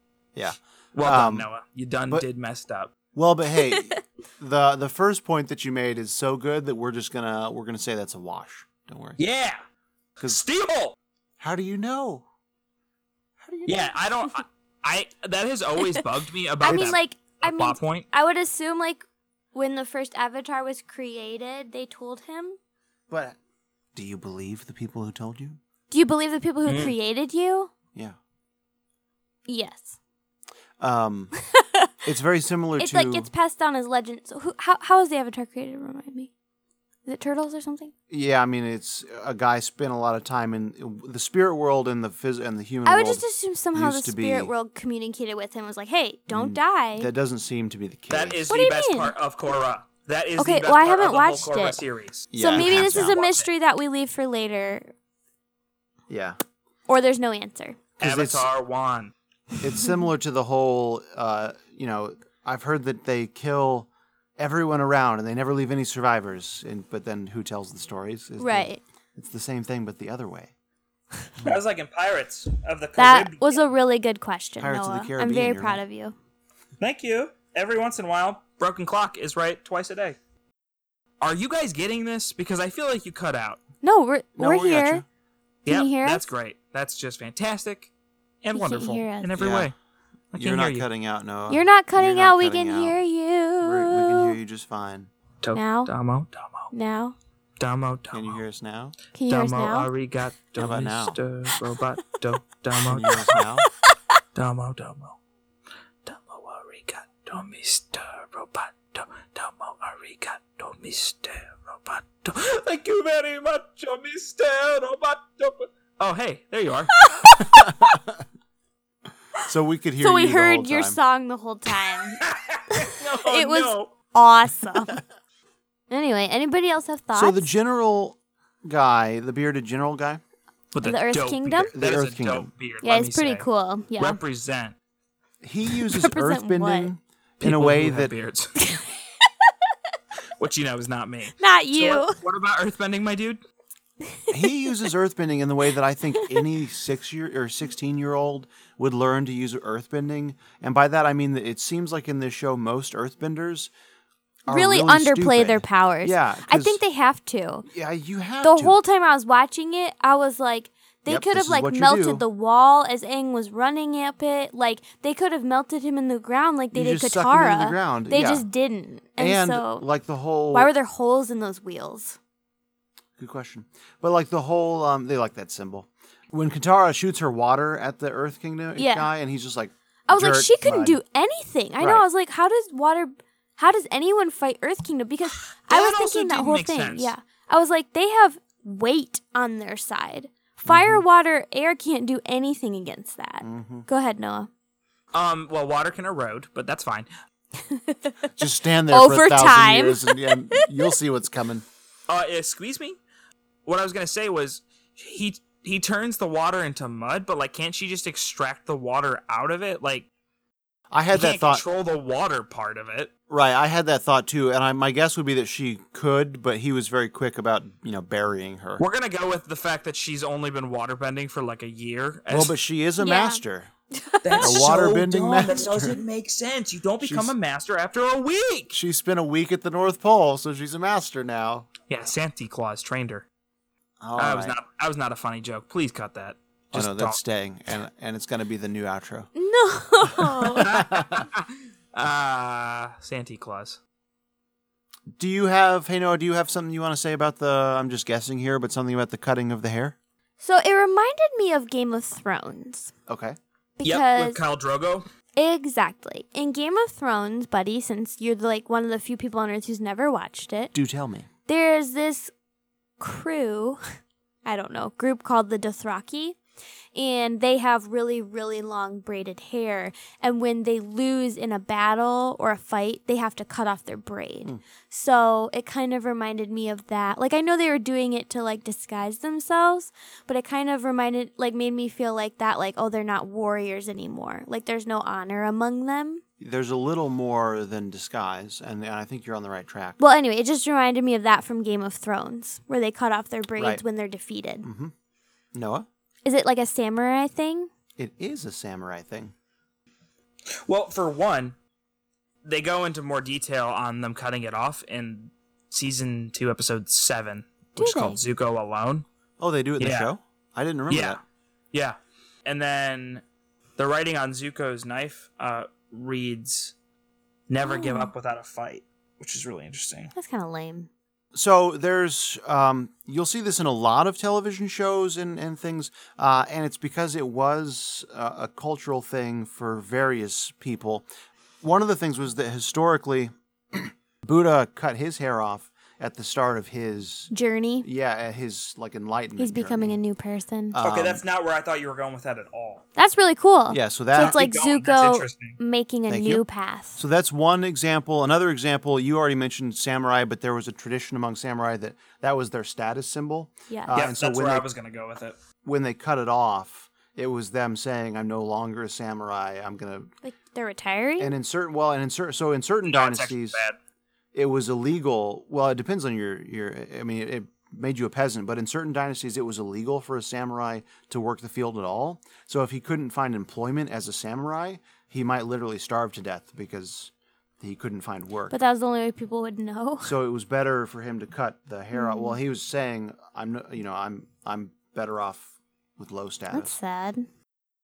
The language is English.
Yeah. Well Um, done, Noah. You done but- did messed up. Well, but hey, the the first point that you made is so good that we're just gonna we're gonna say that's a wash. Don't worry. Yeah. 'Cause- Steeple. How do you know? How do you? Yeah, I don't. I, I that has always bugged me about. I mean, that like, I mean, plot point. I would assume like when the first Avatar was created, they told him. But do you believe the people who told you? Do you believe the people who Hmm. Mm. created you? Yeah. Yes. Um, it's very similar It's to like it's passed down as legend. So who, how how was the Avatar created? Remind me. Is it turtles or something? yeah. I mean, it's a guy spent a lot of time in the spirit world and the phys- and the human. I would world. just assume somehow the used to spirit be- Mm. world communicated with him and was like, "Hey, don't die." That doesn't seem to be the case. That is What do the you best mean? part of Korra. That is Okay, the best well, I part haven't of the watched whole Korra it. series. Yeah, so maybe hands this is down. a mystery that we leave for later, Yeah. or there's no answer. 'Cause it's- Avatar Wan. it's similar to the whole uh, you know i've heard that they kill everyone around and they never leave any survivors and but then who tells the stories is the- Right. it's the same thing but the other way Hmm. That was like in Pirates of the That was a really good question, Pirates of the Noah. I'm Caribbean, very you're proud right. of you. Thank you. Every once in a while, broken clock is right twice a day. Are you guys getting this? Because I feel like you cut out. No, we're No, we we're got here. you. Can Yep, you hear That's us? great. That's just fantastic and You can't wonderful hear us. in every Yeah. way. I you're can't not hear you. cutting out no You're not cutting out. we can hear We're, we can hear you. you just fine To- Now? Damo, Damo, Now, Damo, Damo. can you hear us now can you hear us Damo, now? arigato, How about now? Mr. Robot, do, Damo, Oh, can you hear us now Damo, Damo. Damo, arigato, Mr. Roboto. Damo, arigato, Mr. Roboto. Thank you very much, oh, Mr. Roboto. Oh, hey, there you are. so we could hear So you we the whole heard your time. song the whole time. Oh, it was no. awesome. anyway, anybody else have thoughts? so the general guy the bearded general guy But the Earth dope Kingdom? beard- The that is Earth a Kingdom. dope beard, yeah, let it's me pretty say. cool. Yeah. Represent he uses Represent what? earthbending in a people way who have that beards. Which you know is not me. Not So you. what, what about earthbending, my dude? he uses earthbending in the way that I think any six year or sixteen year old would learn to use earthbending, and by that I mean that it seems like in this show most earthbenders are really, really, underplay their stupid. powers. Yeah, I 'cause- think they have to. Yeah, you have The to. whole time I was watching it, I was like, they Yep, could this have is like what you do. melted the wall as Aang was running up it. Like they could have melted him in the ground, like they You did just suck him Katara. into the ground, They yeah. just didn't, and, and so like the whole why were there holes in those wheels? good question, but like the whole um, they like that symbol when Katara shoots her water at the Earth Kingdom Yeah. guy, and he's just like. I was like, "Jerk, she couldn't mud." do anything. I know. Right. I was like, how does water? How does anyone fight Earth Kingdom? Because I That was also thinking that didn't whole make thing. sense. Yeah, I was like, they have weight on their side. Fire, Mm-hmm. water, air can't do anything against that. Go ahead, Noah. Um, well, water can erode, but that's fine. Just stand there for Over a thousand time. years, and yeah, you'll see what's coming. Uh, excuse me. What I was gonna say was he he turns the water into mud, but like, can't she just extract the water out of it? Like, I had you that can't thought. control the water part of it. Right, I had that thought too, and I, my guess would be that she could, but he was very quick about you know burying her. We're gonna go with the fact that she's only been waterbending for like a year. Well, but she is a Yeah. master. that's a waterbending master. That doesn't make sense. You don't become She's- a master after a week. She spent a week at the North Pole, so she's a master now. Yeah, Santa Claus trained her. All I was right. not. I was not a funny joke. Please cut that. Oh, Just no, don't. that's staying, and and it's gonna be the new outro. No. Oh. Ah, Santa Claus. Do you have, hey Noah? Do you have something you want to say about the? I'm just guessing here, but something about the cutting of the hair. so it reminded me of Game of Thrones Okay. Yep, because with Kyle Drogo. exactly in Game of Thrones, buddy. Since you're like one of the few people on Earth who's never watched it, Do tell me. there's this crew, I don't know, group called the Dothraki, and they have really really long braided hair and when they lose in a battle or a fight they have to cut off their braid so it kind of reminded me of that like i know they were doing it to like disguise themselves but it kind of reminded like made me feel like that like oh they're not warriors anymore like there's no honor among them There's a little more than disguise, and, and I think you're on the right track. well anyway it just reminded me of that from game of thrones where they cut off their braids Right. when they're defeated Noah, is it like a samurai thing it is a samurai thing. Well, for one, they go into more detail on them cutting it off in season two, episode seven, Do which is they? called Zuko Alone. Oh, they do it in the Yeah. show? I didn't remember yeah, that. yeah. And then the writing on Zuko's knife uh, reads, "Never give Oh. up without a fight," which is really interesting. that's kind of lame So there's, um, you'll see this in a lot of television shows and, and things, uh, and it's because it was uh, a cultural thing for various people. One of the things was that historically, Buddha cut his hair off at the start of his, journey yeah, at his like enlightenment. he's becoming journey. Uh, a new person okay, that's not where I thought you were going with that at all. that's really cool Yeah, so so that it's like going. That's zuko interesting. making a Thank new you. path So that's one example. Another example, you already mentioned samurai, but there was a tradition among samurai that that was their status symbol. Yeah. Uh, yeah, and so that's when where they, I was going to go with it. when they cut it off, it was them saying, "I'm no longer a samurai. I'm gonna." like they're retiring And in certain, well, and in certain, so in certain No, it's actually dynasties, bad. it was illegal. Well, it depends on your your. I mean, it made you a peasant, but in certain dynasties, it was illegal for a samurai to work the field at all. So if he couldn't find employment as a samurai, he might literally starve to death because he couldn't find work. but that was the only way people would know so it was better for him to cut the hair off. Well, Mm-hmm. he was saying, "I'm, no, you know, I'm, I'm better off with low That's status." sad.